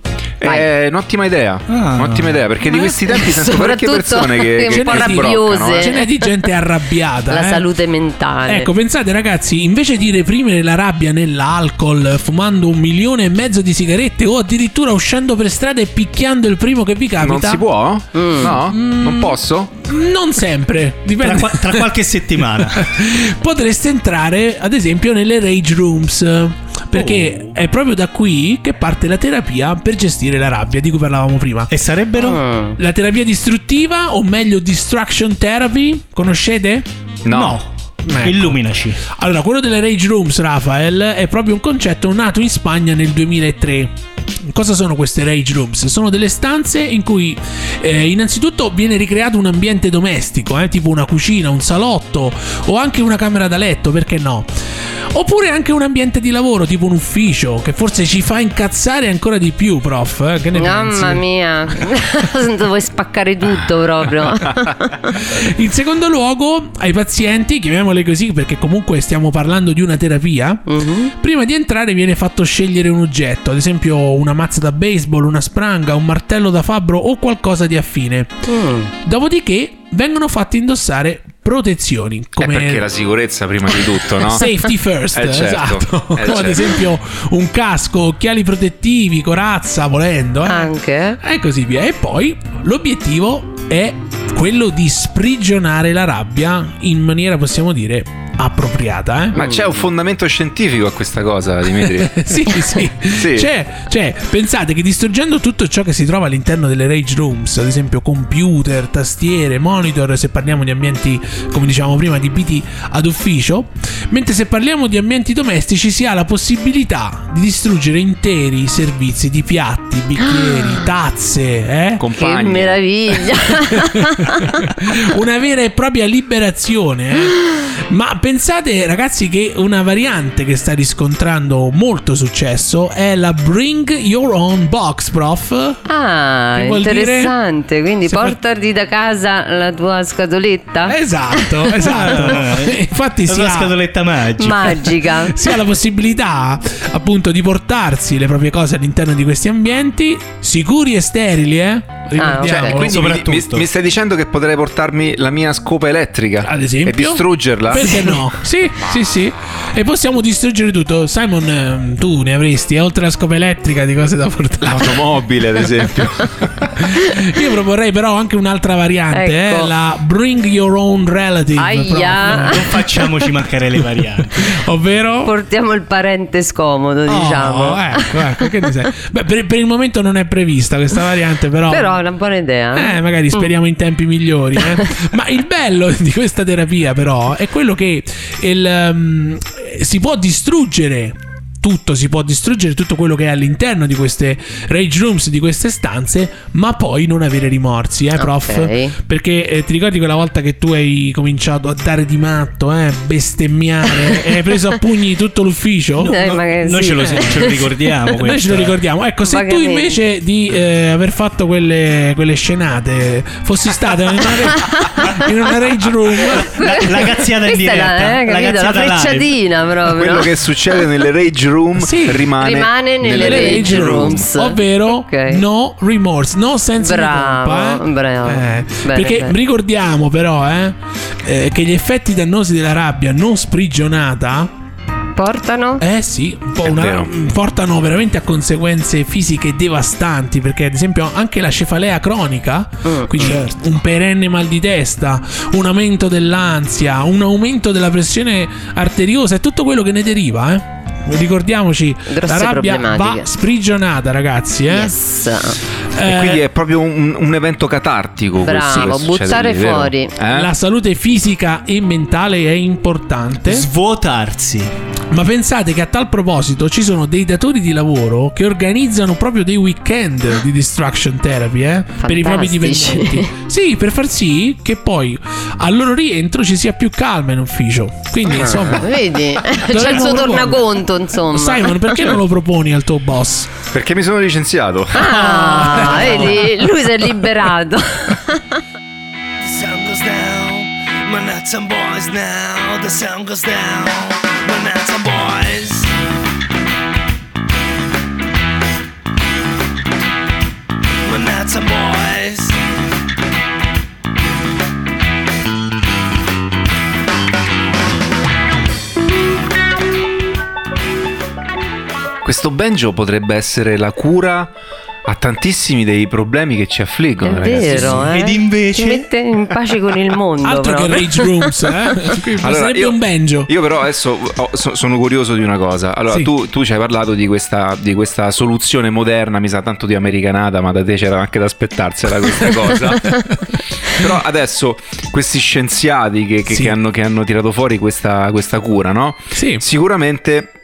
Vai. È Eh, un'ottima idea. Ah. Un'ottima idea, perché di questi tempi sento parecchie Soprattutto persone che, un che po' che rabbiose. sbroccano, eh. Ce n'è di gente arrabbiata. La eh? salute mentale. Ecco, pensate ragazzi, invece di reprimere la rabbia nell'alcol, fumando un milione e mezzo di sigarette o addirittura uscendo per strada e picchiando il primo che vi capita, Non si può? Mm. No? Non posso? Non sempre, Tra, dipende. qua- tra qualche settimana. Potreste entrare, ad esempio, nelle rage rooms. Perché Oh. è proprio da qui che parte la terapia per gestire la rabbia di cui parlavamo prima. E sarebbero? Mm. La terapia distruttiva, o meglio, distraction therapy, conoscete? No. Ecco. Illuminaci. Allora, quello delle rage rooms, Rafael, è proprio un concetto nato in Spagna nel 2003. Cosa sono queste rage rooms? Sono delle stanze in cui eh, innanzitutto viene ricreato un ambiente domestico, eh, tipo una cucina, un salotto o anche una camera da letto, perché no? Oppure anche un ambiente di lavoro, tipo un ufficio, che forse ci fa incazzare ancora di più, prof. eh? Che ne pensi? Mamma mia. Vuoi spaccare tutto proprio. In secondo luogo, ai pazienti, chiamiamole così perché comunque stiamo parlando di una terapia, Mhm. Prima di entrare viene fatto scegliere un oggetto, ad esempio una mazza da baseball, una spranga, un martello da fabbro o qualcosa di affine. Mm. Dopodiché vengono fatti indossare protezioni, È come Eh, perché la sicurezza prima di tutto, no? safety first, Eh, certo. esatto. come Eh, ad certo. esempio un casco, occhiali protettivi, corazza, volendo. eh. Anche. E così via. E poi l'obiettivo è quello di sprigionare la rabbia in maniera, possiamo dire, appropriata. Eh? Ma c'è un fondamento scientifico a questa cosa, Dimitri. sì, sì. Sì. C'è, c'è. pensate che distruggendo tutto ciò che si trova all'interno delle rage rooms, ad esempio computer, tastiere, monitor, se parliamo di ambienti, come dicevamo prima, di PT ad ufficio, mentre se parliamo di ambienti domestici si ha la possibilità di distruggere interi servizi di piatti, bicchieri, tazze, eh? Che Compagni. meraviglia. una vera e propria liberazione. eh. Ma pensate, ragazzi, che una variante che sta riscontrando molto successo è la Bring Your Own Box, prof. Ah, Che vuol dire? interessante. Quindi Se fa- portati da casa la tua scatoletta Esatto, esatto. Infatti, Eh, La si tua ha, scatoletta magica. magica. si ha la possibilità appunto di portarsi le proprie cose all'interno di questi ambienti sicuri e sterili, eh? Cioè, ok. Ricordiamo. quindi mi, Soprattutto. mi- mi stai dicendo che potrei portarmi la mia scopa elettrica Ad esempio. e distruggerla? Perché no? Sì, sì, sì. E possiamo distruggere tutto. Simon, ehm, tu ne avresti, eh, oltre alla scopa elettrica, di cose da portare. L'automobile, ad esempio. Io proporrei però anche un'altra variante, Ecco. eh, la Bring Your Own Relative. Aia. Non facciamoci mancare le varianti. prof. Ovvero... Portiamo il parente scomodo, Oh, diciamo. ecco, ecco, che ne sai? Beh, per, per il momento non è prevista questa variante, però... Però è una buona idea. Mm. Eh, magari speriamo in tempi migliori. eh. Ma il bello di questa terapia, però, è quello che il, ehm, si può distruggere. Tutto si può distruggere tutto quello che è all'interno di queste rage rooms, di queste stanze, ma poi non avere rimorsi, eh, prof? Ok. Perché eh, ti ricordi quella volta che tu hai cominciato a dare di matto, eh, bestemmiare, e hai preso a pugni tutto l'ufficio? Eh, No, magari noi sì. ce, lo, ce lo ricordiamo. Noi ce questo, lo eh. ricordiamo. Ecco, se tu Vagamente. invece di eh, aver fatto quelle, quelle scenate fossi stata in una, ra- in una rage room, La, la cazziata in Questa è diretta. la, eh, la capito? La cazziata live. frecciatina Quello proprio. che succede nelle rage room Sì. rimane, Rimane nelle rage rage rooms, rooms. ovvero Ok. no remorse, no senso Bravo, di colpa. eh. bravo. Eh, Bene, perché bene. ricordiamo però eh, eh, che gli effetti dannosi della rabbia non sprigionata portano? Eh sì, un po' È una- vero. portano veramente a conseguenze fisiche devastanti, perché ad esempio anche la cefalea cronica, Mm. quindi un perenne mal di testa, un aumento dell'ansia, un aumento della pressione arteriosa e tutto quello che ne deriva, eh. Ricordiamoci, Grosse la rabbia va problematiche. sprigionata, ragazzi. Eh? Yes. Eh, E quindi è proprio un, un evento catartico. questo che Bravo, succede buttare lì, vero? fuori. Eh? La salute fisica e mentale è importante. Svuotarsi. Ma pensate che a tal proposito ci sono dei datori di lavoro che organizzano proprio dei weekend di distraction therapy eh, per i propri Fantastici. dipendenti. Sì, per far sì che poi al loro rientro ci sia più calma in ufficio. Ah. Quindi, insomma, Vedi? C'è il dovremmo suo proporre. tornaconto, insomma. Simon, perché non lo proponi al tuo boss? Perché mi sono licenziato. Ah, vedi? Lui si è liberato. The sun goes down, my nuts and boys now. The sun goes down, my nuts and boys. My nuts and boys. Questo banjo potrebbe essere la cura a tantissimi dei problemi che ci È affliggono, ragazzi. vero, eh. Ed invece- Ti mette in pace con il mondo. Altro che proprio. Rage Rooms, eh? Qui Sarebbe io- un banjo. Io però adesso ho- so- sono curioso di una cosa. Allora, Sì. tu, tu ci hai parlato di questa, di questa soluzione moderna, mi sa tanto di americanata, ma da te c'era anche da aspettarsela questa cosa. però adesso questi scienziati che, che- Sì. che hanno, che hanno tirato fuori questa, questa cura, no? Sì. Sicuramente